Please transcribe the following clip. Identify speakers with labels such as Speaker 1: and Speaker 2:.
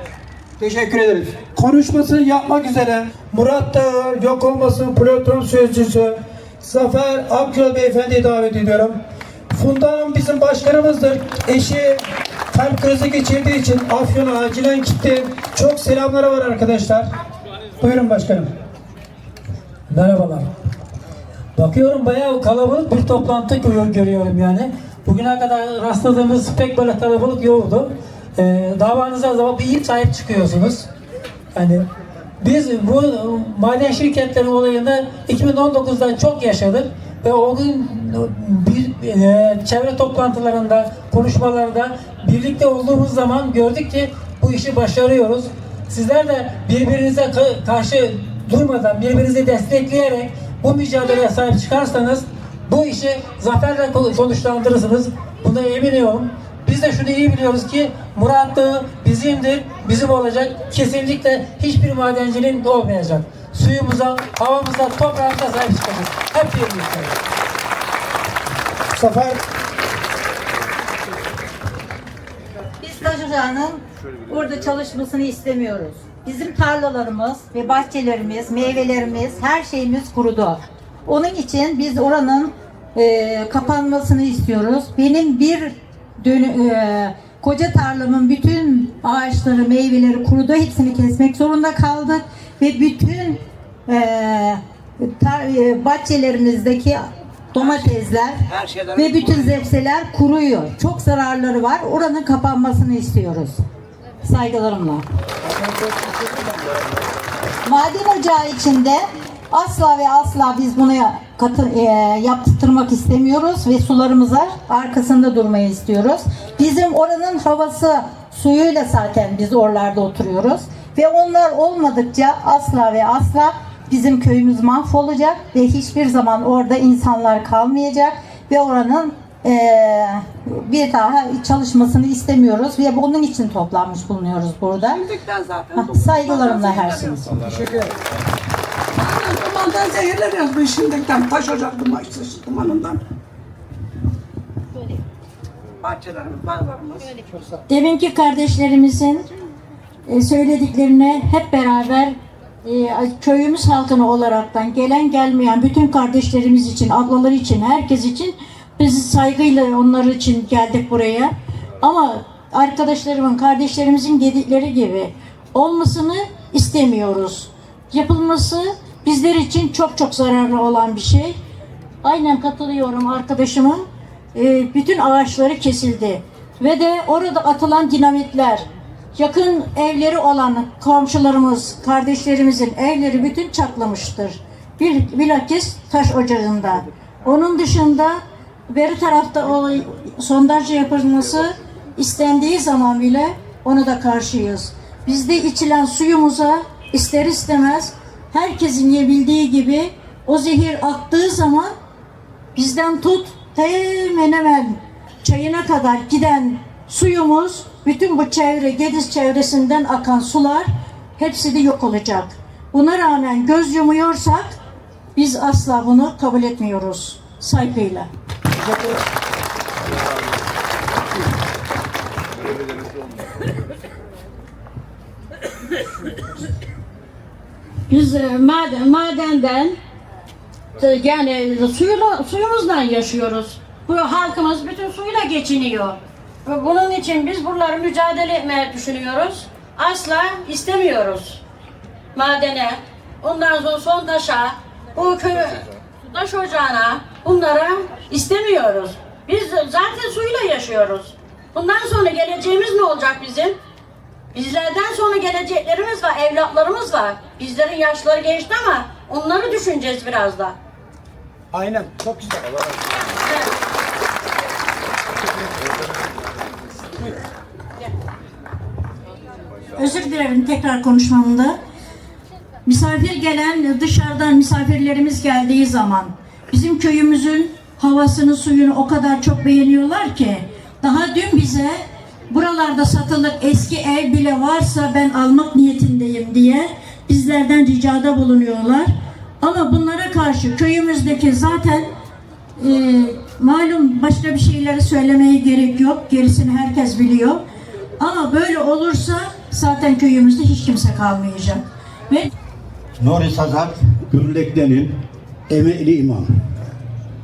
Speaker 1: Teşekkür ederiz.
Speaker 2: konuşmasını yapmak üzere Murat Dağı yok olmasın Platon sözcüsü Zafer Akyol Beyefendi'yi davet ediyorum. Funda Hanım bizim başkanımızdır. Eşi kalp krizi geçirdiği için Afyon'a acilen gitti. Çok selamları var arkadaşlar. Buyurun başkanım.
Speaker 3: Merhabalar. Bakıyorum bayağı kalabalık bir toplantı gö- görüyorum yani. Bugüne kadar rastladığımız pek böyle kalabalık yoktu. Ee, davanıza da bir iyi sahip çıkıyorsunuz. Yani biz bu maden şirketleri olayını 2019'da çok yaşadık ve o gün bir e, çevre toplantılarında, konuşmalarda birlikte olduğumuz zaman gördük ki bu işi başarıyoruz. Sizler de birbirinize ka- karşı durmadan, birbirinizi destekleyerek bu mücadeleye sahip çıkarsanız bu işi zaferle sonuçlandırırsınız. Buna eminim. Biz de şunu iyi biliyoruz ki Murat Dağı bizimdir, bizim olacak. Kesinlikle hiçbir madencinin olmayacak. Suyumuza, havamıza, toprağımıza sahip çıkacağız. Hep birlikte.
Speaker 2: Zafer
Speaker 4: Biz taş ocağının burada çalışmasını istemiyoruz. Bizim tarlalarımız ve bahçelerimiz, meyvelerimiz, her şeyimiz kurudu. Onun için biz oranın e, kapanmasını istiyoruz. Benim bir dönü, e, koca tarlamın bütün ağaçları, meyveleri kurudu. Hepsini kesmek zorunda kaldık ve bütün e, tar- e, bahçelerimizdeki domatesler ve bütün zepseler kuruyor. Çok zararları var. Oranın kapanmasını istiyoruz. Saygılarımla. Maden ocağı içinde asla ve asla biz bunu katı, e, yaptırmak istemiyoruz ve sularımıza arkasında durmayı istiyoruz. Bizim oranın havası suyuyla zaten biz oralarda oturuyoruz ve onlar olmadıkça asla ve asla bizim köyümüz mahvolacak ve hiçbir zaman orada insanlar kalmayacak ve oranın eee, bir daha çalışmasını istemiyoruz ve bunun için toplanmış bulunuyoruz burada. Saygılarımla her şey.
Speaker 5: Dumandan zehirler yazmış şimdikten. Taş ocak duman, sıçtı dumanından.
Speaker 6: Deminki kardeşlerimizin e, söylediklerine hep beraber e, köyümüz halkını olaraktan gelen gelmeyen bütün kardeşlerimiz için, ablaları için, herkes için biz saygıyla onlar için geldik buraya. Ama arkadaşlarımın, kardeşlerimizin dedikleri gibi olmasını istemiyoruz. Yapılması bizler için çok çok zararlı olan bir şey. Aynen katılıyorum arkadaşımın. Ee, bütün ağaçları kesildi. Ve de orada atılan dinamitler, yakın evleri olan komşularımız, kardeşlerimizin evleri bütün çatlamıştır. Bir, bilakis taş ocağında. Onun dışında beri tarafta olay, sondaj yapılması istendiği zaman bile ona da karşıyız. Bizde içilen suyumuza ister istemez herkesin yiyebildiği gibi o zehir aktığı zaman bizden tut hemen hemen çayına kadar giden suyumuz bütün bu çevre Gediz çevresinden akan sular hepsi de yok olacak. Buna rağmen göz yumuyorsak biz asla bunu kabul etmiyoruz saygıyla.
Speaker 7: Biz e, maden, madenden e, yani suyla, suyumuzdan yaşıyoruz. Bu halkımız bütün suyla geçiniyor. Bunun için biz buraları mücadele etmeye düşünüyoruz. Asla istemiyoruz. Madene, ondan sonra son taşa, bu köy taş ocağına bunlara istemiyoruz. Biz zaten suyla yaşıyoruz. Bundan sonra geleceğimiz ne olacak bizim? Bizlerden sonra geleceklerimiz var, evlatlarımız var. Bizlerin yaşları geçti ama onları düşüneceğiz biraz da.
Speaker 2: aynen çok güzel.
Speaker 6: Özür dilerim tekrar konuşmamda. Misafir gelen dışarıdan misafirlerimiz geldiği zaman bizim köyümüzün havasını suyunu o kadar çok beğeniyorlar ki daha dün bize buralarda satılık eski ev bile varsa ben almak niyetindeyim diye bizlerden ricada bulunuyorlar. Ama bunlara karşı köyümüzdeki zaten e, malum başka bir şeyleri söylemeye gerek yok. Gerisini herkes biliyor. Ama böyle olursa zaten köyümüzde hiç kimse kalmayacak. Ve
Speaker 1: Nuri Sazak, Gürlek'tenin emekli imam.